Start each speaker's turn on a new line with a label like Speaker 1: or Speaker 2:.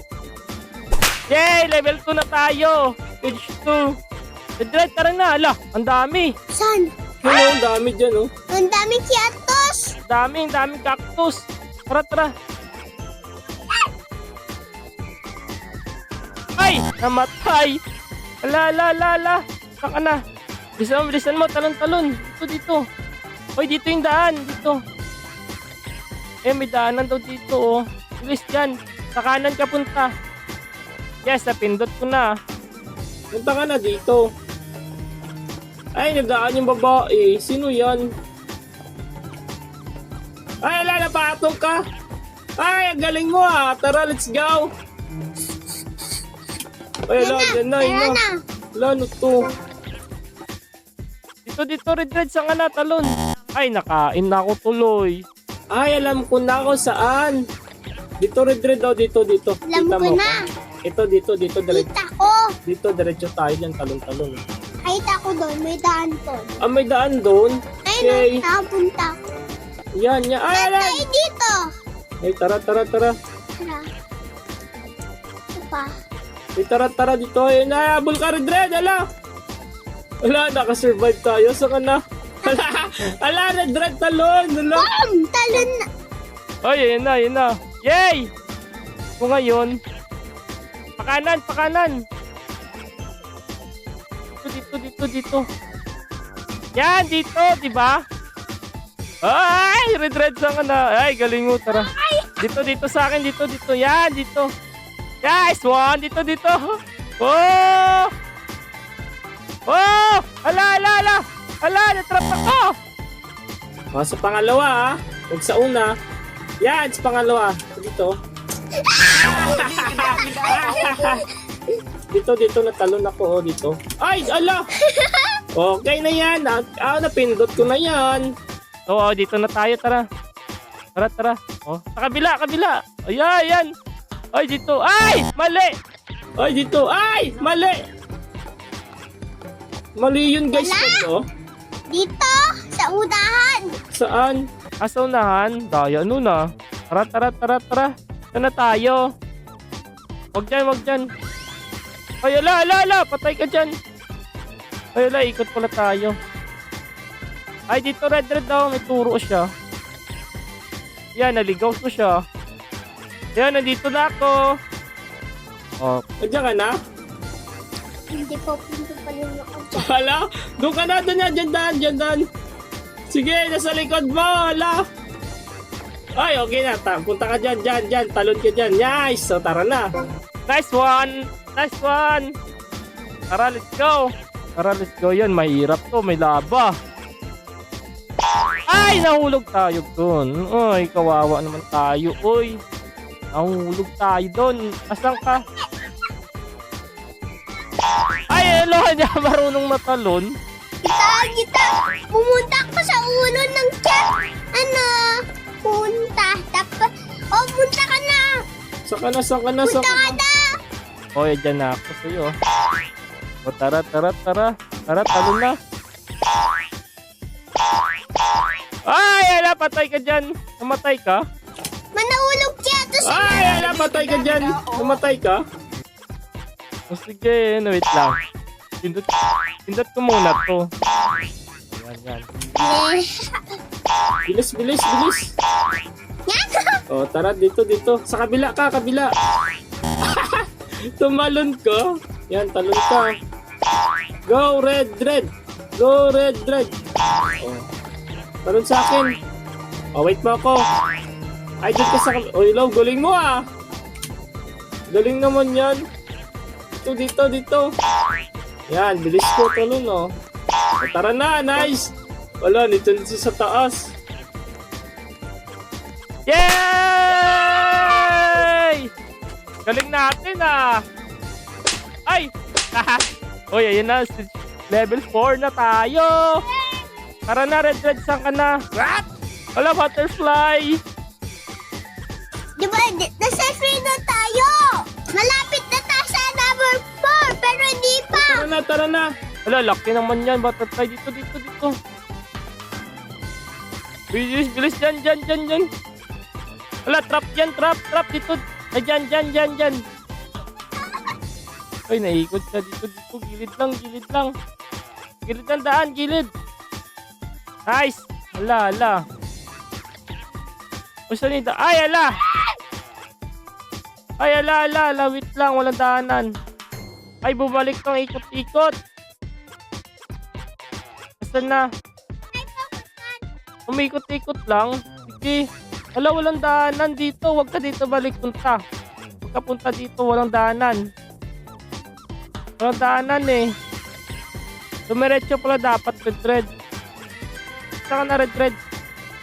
Speaker 1: Yay! Level 2 na tayo! Stage 2. Red Red, tara na! Ala! Ang dami!
Speaker 2: San?
Speaker 1: Yun oh, ang dami dyan oh.
Speaker 2: Ang daming kiatos!
Speaker 1: Ang dami, ang daming cactus. Tara, tara. Ay! Namatay! Ala, ala, ala, ala. Saan ka na? Bilisan mo, bilisan mo. Talon, talon. Dito, dito. Hoy, dito yung daan. Dito. Eh, may daanan daw dito, oh. Bilis dyan. Sa kanan ka punta. Yes, napindot ko na. Punta ka na dito. Ay, nagdaan yung babae. Sino yan? Ay, ala, napatong ka. Ay, ang galing mo ah. Tara, let's go. Ay, ala, yan na, yan na. Wala, ano to? Dito, dito, red, red, saan ka na, talon? Ay, nakain na ako tuloy. Ay, alam ko na ako saan. Dito, red, red, oh, dito, dito.
Speaker 2: Alam
Speaker 1: Kita
Speaker 2: ko
Speaker 1: mo
Speaker 2: na!
Speaker 1: Ito, dito, dito, diretso.
Speaker 2: Kita ko!
Speaker 1: Dito, diretso tayo dyan, talon-talon.
Speaker 2: Kahit ako doon, may daan doon.
Speaker 1: Ah, may daan doon?
Speaker 2: Ayun,
Speaker 1: Okay.
Speaker 2: nakapunta ako.
Speaker 1: Yan, yan. Ay, ala!
Speaker 2: Tayo dito.
Speaker 1: Ay, tara, tara, tara.
Speaker 2: Tara. Ito pa.
Speaker 1: Ay, tara, tara dito. Ay, nahabol ka rin, Red. Ala! Ala, nakasurvive tayo. Saan ka na? Ala, ala, Red, Red, talon. Ala.
Speaker 2: Bam! Talon na.
Speaker 1: Ay, ayun na, ayun na. Yay! Kung ngayon, pakanan, pakanan. Dito, dito, dito, dito. Yan, dito, di ba? Ay, red, red ka na? Ay, galing mo, tara. Dito, dito sa akin, dito, dito. Yan, dito. Guys, one, dito, dito. Oh! Oh! Ala, ala, ala! Ala, natrap ako! Oh, sa pangalawa, ha? Huwag sa una. Yan, sa pangalawa. Dito. dito, dito, natalon ako, oh, dito. Ay, ala! Okay na yan. Ah, ah, napindot ko na yan. Oo, dito na tayo, tara. Tara, tara. Oh, sa kabila, kabila. Ayan, ayan. Ay, dito. Ay, mali! Ay, dito. Ay, mali! Mali yun, guys.
Speaker 2: Wala.
Speaker 1: Ito.
Speaker 2: Dito. Sa unahan.
Speaker 1: Saan? Ah, sa unahan? Daya, ano na? Tara, tara, tara, tara. Saan na tayo? Wag dyan, wag dyan. Ay, ala, ala, ala. Patay ka dyan. Ay, ala, ikot pala tayo. Ay, dito, red, red daw. May turo siya. Yan, naligaw ko siya. Yan, nandito na ako. Oh, nandiyan ka na?
Speaker 2: Hindi po pinto pa rin ako.
Speaker 1: Hala, doon ka na, doon na, dyan daan, dyan daan. Sige, nasa likod mo, hala. Ay, okay na, ta punta ka dyan, dyan, dyan, talon ka dyan. Nice, so tara na. Nice one, nice one. Tara, let's go. Tara, let's go. Yan, mahirap to, may laba. Ay, nahulog tayo doon. Ay, kawawa naman tayo, oy. Nahulog tayo doon. Asan ka? Ay, hello, hindi marunong matalon.
Speaker 2: Kita, kita. Pumunta ka sa ulo ng chat. Ano? Punta. Tapos, oh, punta ka na.
Speaker 1: Saka na, saka na,
Speaker 2: Punta
Speaker 1: saka
Speaker 2: ka
Speaker 1: na. O, oh, dyan na ako sa'yo. O, tara, tara, tara. Tara, talon na. Ay, ala, patay ka dyan. Namatay ka?
Speaker 2: Manahulog siya. Tapos,
Speaker 1: Ay, ala, patay ka dyan. Namatay ka? O, sige, no, wait lang. Pindot, pindot ko muna to. Yan, yan.
Speaker 2: eh,
Speaker 1: Bilis, bilis, bilis. O, tara, dito, dito. Sa kabila ka, kabila. Tumalon ko. Yan, talon ka. Go, red, red. Go, red, red. O, talon sa akin. O, wait mo ako. Ay, dito sa kabila. O, ilaw, galing mo ah. Galing naman yan. Dito, dito, dito. Yan, bilis ko, talon o. O, tara na, nice. Wala, nito nito sa taas. Yay! Galing natin ah! Ay! Uy, ayun na. Level 4 na tayo! Tara na, Red Red, saan ka na? What? Wala, butterfly!
Speaker 2: Di ba, di- nasa free na tayo. Malapit na tayo sa number 4, pero hindi pa.
Speaker 1: Tara na, tara na! Wala, laki naman yan, butterfly. Dito, dito, dito. Bilis, bilis, dyan, dyan, dyan, dyan. Wala, trap yan, trap, trap, dito. Ay, dyan, dyan, dyan, dyan. Ay, naikot siya dito, dito. Gilid lang, gilid lang. Gilid lang daan, gilid. Nice. Ala, ala. O, saan da- Ay, ala. Ay, ala, ala, ala. Wait lang, walang daanan. Ay, bumalik kang ikot-ikot. Asan na? Umikot-ikot lang. Sige. Wala, walang daanan dito. Huwag ka dito balik punta. Huwag ka punta dito. Walang daanan. Walang daanan eh. Dumiretso pala dapat red red. Saka na red red.